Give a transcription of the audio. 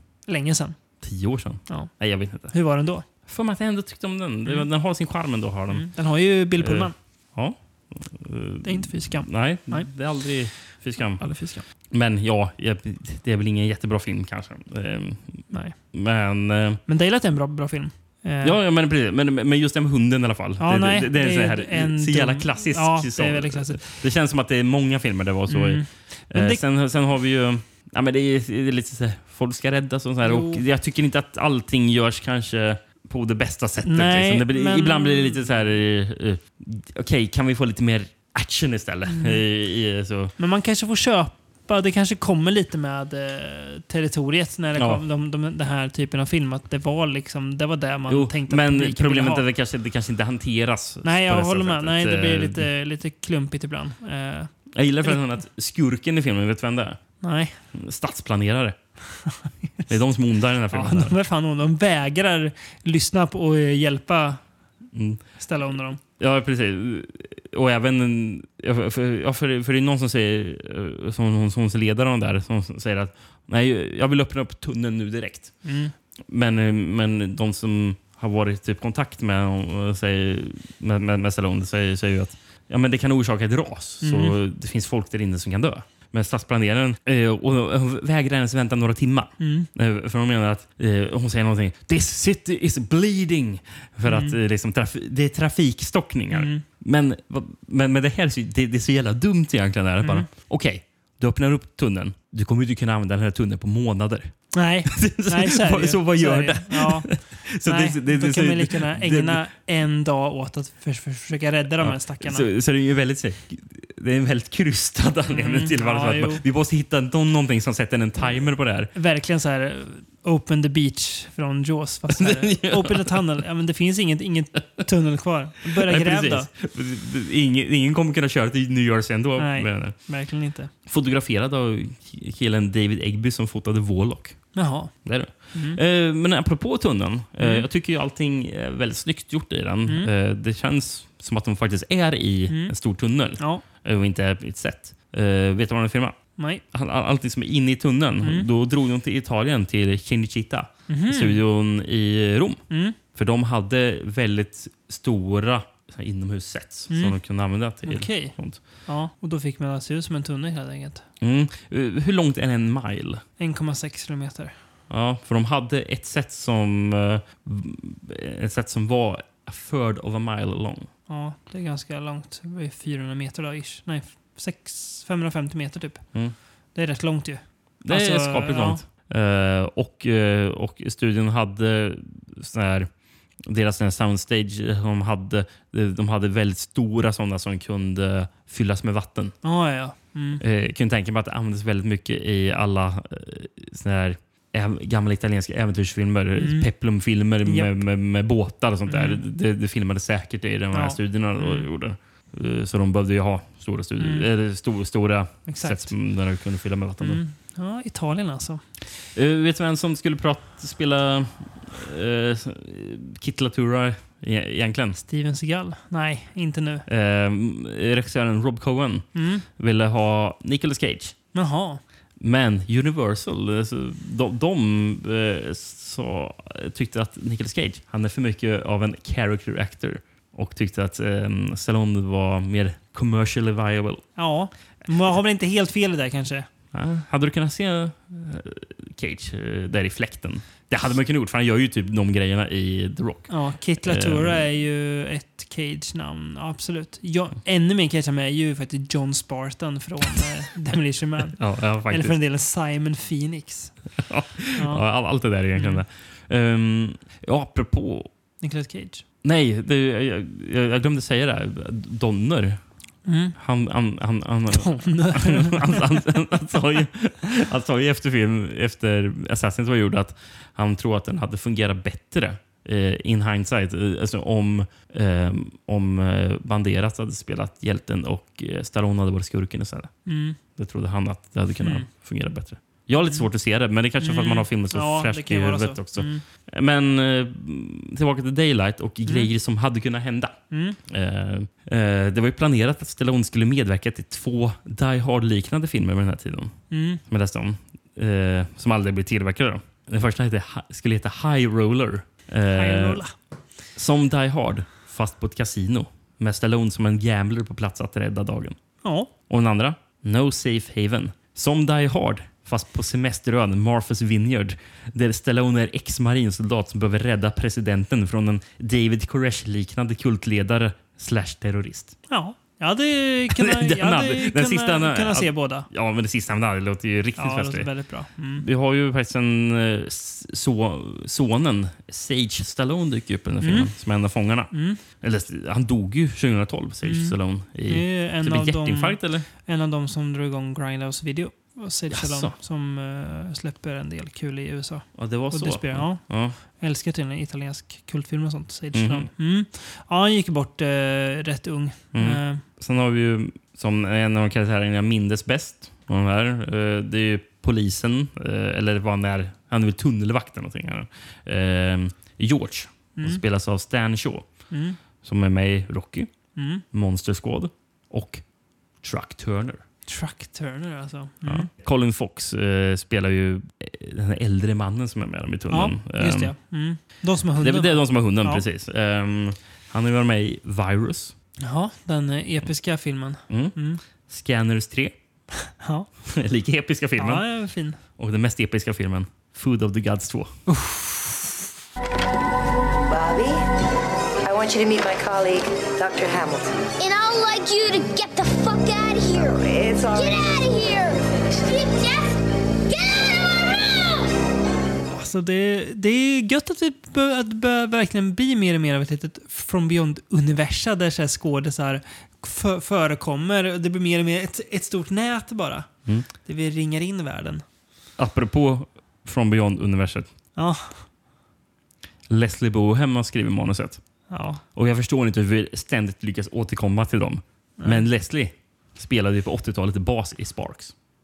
Länge sedan. Tio år sedan. Ja. Nej, jag vet inte. Hur var den då? För mig att jag ändå tyckte om den. Mm. Den har sin charm ändå. Har den. Den har ju Bill Eh, Pullman. ja. Det är inte fy skam. Nej, Nej. det är aldrig fy skam. Aldrig fy skam. Men ja, det är väl ingen jättebra film kanske. Ehm, Nej. Men... eh, Men Daylight är en bra, bra film. Eh, Ja, ja men, precis. men, men just det med hunden i alla fall. Ja, det, nej, det, det är, det så, är här, en så jävla klassiskt. Ja, det är så. väldigt klassiskt. Det känns som att det är många filmer det var så i. Mm. Men Eh, det- sen, sen har vi ju... Ja, men det, är, det är lite så här, folk ska räddas och så här. Och jag tycker inte att allting görs kanske på det bästa sättet. Nej, liksom. det men- Ibland blir det lite så här... eh, eh, Okej, kan vi få lite mer action istället? Mm. I, i, så. Men man kanske får köpa, det kanske kommer lite med eh, territoriet när det Ja. kom de, de, den här typen av film. Att det var liksom, det var där man Jo, tänkte att men publiken ville problemet är att det kanske, det kanske inte hanteras Nej, jag det håller med. sättet. Nej, det blir Eh, lite, lite klumpigt ibland. Eh, Jag gillar förresten att skurken i filmen, vet du vem det är? Nej. Stadsplanerare. Det är de som är onda i den här Ja, filmen. de, är fan, de vägrar lyssna på och eh, hjälpa Mm. ställa under dem. Ja, precis. Och även... ja, För, för, ja, för, det är någon som säger, eh, som, som, ledaren där, som säger att nej, jag vill öppna upp tunneln nu direkt. Mm. Men, eh, men de som har varit i kontakt med, säger, med, med, med Stallone säger, säger ju att ja, men det kan orsaka ett ras. Så Mm. det finns folk där inne som kan dö. Men stadsplaneraren eh, och, och vägrar ens vänta några timmar. Mm. Eh, För de menar att eh, hon säger någonting. This city is bleeding. För att Mm. liksom, det är trafikstockningar. Mm. Men, men, men det här det, det är så jävla dumt egentligen. Där, Mm. Okej, du öppnar upp tunneln. Du kommer inte kunna använda den här tunneln på månader. Nej, Nej så är det så vad gör det. Ja. Så Nej, det- det- då det- kan man lika gärna ägna en dag åt att för, för, försöka rädda de här Ja, stackarna. Så, så det är ju väldigt, det är en väldigt krystad anledning Mm, till varför ja, vi måste hitta någon, någonting som sätter en timer på det här. Verkligen så här Open the beach från Jaws. Fast här, Ja. Open the tunnel. Ja, men det finns inget, inget tunnel kvar. Börja Nej, gräv då. Ingen, ingen kommer kunna köra till New Jersey ändå. Nej, verkligen inte. Fotograferad av killen David Egby som fotade Warlock. Jaha. Det är det. Mm. Eh, men apropå tunneln. eh, Mm. Jag tycker ju allting är väldigt snyggt gjort i den. Mm. Eh, det känns som att de faktiskt är i Mm. en stor tunnel Ja. och inte är i ett set. Vet du vad den filmar? Nej. All, all, allting som är inne i tunneln. Mm. Då drog de till Italien, till Cinecittà, Mhm. studion i Rom. Mm. För de hade väldigt stora inomhussets Mm. som de kunde använda till Okej. sånt. Ja, och då fick man se ut som en tunnel helt enkelt. Mm. Eh, Hur långt är en mile? 1,6 kilometer. Ja, för de hade ett set som eh, ett set som var a third of a mile long. Ja, det är ganska långt. Det är 400 meter då, ish. Nej, 6, 550 meter typ. Mm. Det är rätt långt ju. Det Alltså, är skapligt ja. långt. Eh, och, och studion hade sån här deras soundstage, de hade, de hade väldigt stora sådana som kunde fyllas med vatten. Ja, ja. Mm. Eh, Jag kan tänka mig att det användes väldigt mycket i alla eh, såna här gamla italienska äventyrsfilmer, Mm. peplumfilmer Japp. med, med, med båtar och sånt där. Mm. Det, det filmades säkert i de här Ja. studierna. då Mm. gjorde. Eh, Så de behövde ju ha stora, studier, Mm. eller stor, stora Exakt. som- där de kunde fylla med vatten. Mm. Ja, Italien alltså. Eh, vet du vem som skulle prata, spela uh, Kit Latura e- egentligen? Steven Seagal? Nej, inte nu. Eh, regissören Rob Cohen Mm. ville ha Nicolas Cage. Jaha. Men Universal, alltså, de, de eh, så, tyckte att Nicolas Cage han är för mycket av en character actor och tyckte att eh, Stallone var mer commercially viable. Ja, man har väl inte helt fel i det kanske. Ja, hade du kunnat se eh, Cage eh, där i fläkten? Det hade man kunnat gjort, för han gör ju typ de grejerna i The Rock. Ja, Kit Latura Eh, är ju ett Cage-namn. Ja, absolut. Ja, ännu mer Cage är ju faktiskt John Spartan från eh, Demolition Man. Ja, ja. Eller för en del Simon Phoenix. ja, Ja. all- allt det där egentligen. Mm. Mm. ja, apropå... Nicolas Cage. Nej, det, jag, jag, jag glömde säga det. Donner. Mm. Han, han, han, han, sa ju, han sa ju efter film, efter Assassins var gjord att han tror att den hade fungerat bättre eh, in hindsight. Eh, Alltså om, eh, om Banderas hade spelat hjälten och eh, Stallone hade varit skurken istället. Mm. Det trodde han att det hade kunnat Mm. fungera bättre. Jag har lite svårt att se det, men det är kanske för att man har filmen så Ja, det fräscht i huvudet så. också. Mm. Men eh, tillbaka till Daylight och grejer som hade kunnat hända. Mm. Eh, eh, det var ju planerat att Stallone skulle medverka till två Die Hard-liknande filmer med den här tiden. Mm. Jag läste om. Eh, som aldrig blev tillverkade. Då. Den första hette, skulle heta High Roller. High Roller. Som Die Hard, fast på ett kasino. Med Stallone som en gambler på plats att rädda dagen. Ja. Och den andra, No Safe Haven. Som Die Hard, fast på semesterön Martha's Vineyard. Där Stallone är ex-marinsoldat som behöver rädda presidenten från en David Koresh-liknande kultledare slash terrorist. Ja. Jag hade kunnat, Den jag hade hade- den kunnat, sista- kunnat se båda. Ja, men det sista med det låter ju riktigt Ja, festligt. väldigt bra. Mm. Vi har ju faktiskt en eh, så, sonen, Sage Stallone, dyker upp i den här filmen Mm. som är en av fångarna. Mm. Eller, han dog ju 2012, Sage Mm. Stallone. I Det är en typ av en hjärtinfarkt, de, eller? En av de som drog igång Grindhouse Video. Och Sage Jaså? Stallone, som eh, släpper en del kul i USA. Ja, det var och så. Despair, ja. Ja. Jag älskar tydligen italiensk kultfilm och sånt. Sage Mhm. Stallone. Mm. Ja, han gick bort eh, rätt ung. Mm. Eh, Sen har vi ju som en av karaktärerna jag mindes bäst. av de här, eh, det är ju polisen, eller vad han är. Han är väl tunnelvakt eller någonting. Här. George, Mm. spelas av Stan Shaw. Mm. Som är med i Rocky, Mm. Monster Squad och Truck Turner. Truck Turner alltså. Ja. Mm. Colin Fox eh, spelar ju eh, den här äldre mannen som är med dem i Ja, tunneln. just det. Ehm, Mm. De som har Det, hunden. är- det är de som har hunden, Ja. precis. Ehm, han har varit med i Virus, Ja, den eh, episka filmen. mm. Mm. Scanners 3, Ja. lika episka filmen. Ja, den är fin. Och den mest episka filmen, Food of the Gods 2. Bobby, I want you to meet my colleague, Dr. Hamilton. And I'd like you to get the fuck out all Get out of here. You just get out of my room. Alltså det, det är gött att vi bör, att bör verkligen bli mer och mer av ett litet From Beyond-universa där så här skådisar för, förekommer. Det blir mer och mer ett, ett stort nät bara. Mm. Där vi ringar in världen. Apropå From Beyond-universet. Ja. Leslie Bohem har skrivit manuset. Ja. Och jag förstår inte hur vi ständigt lyckas återkomma till dem. Nej. Men Leslie spelade ju på 80-talet bas i Sparks.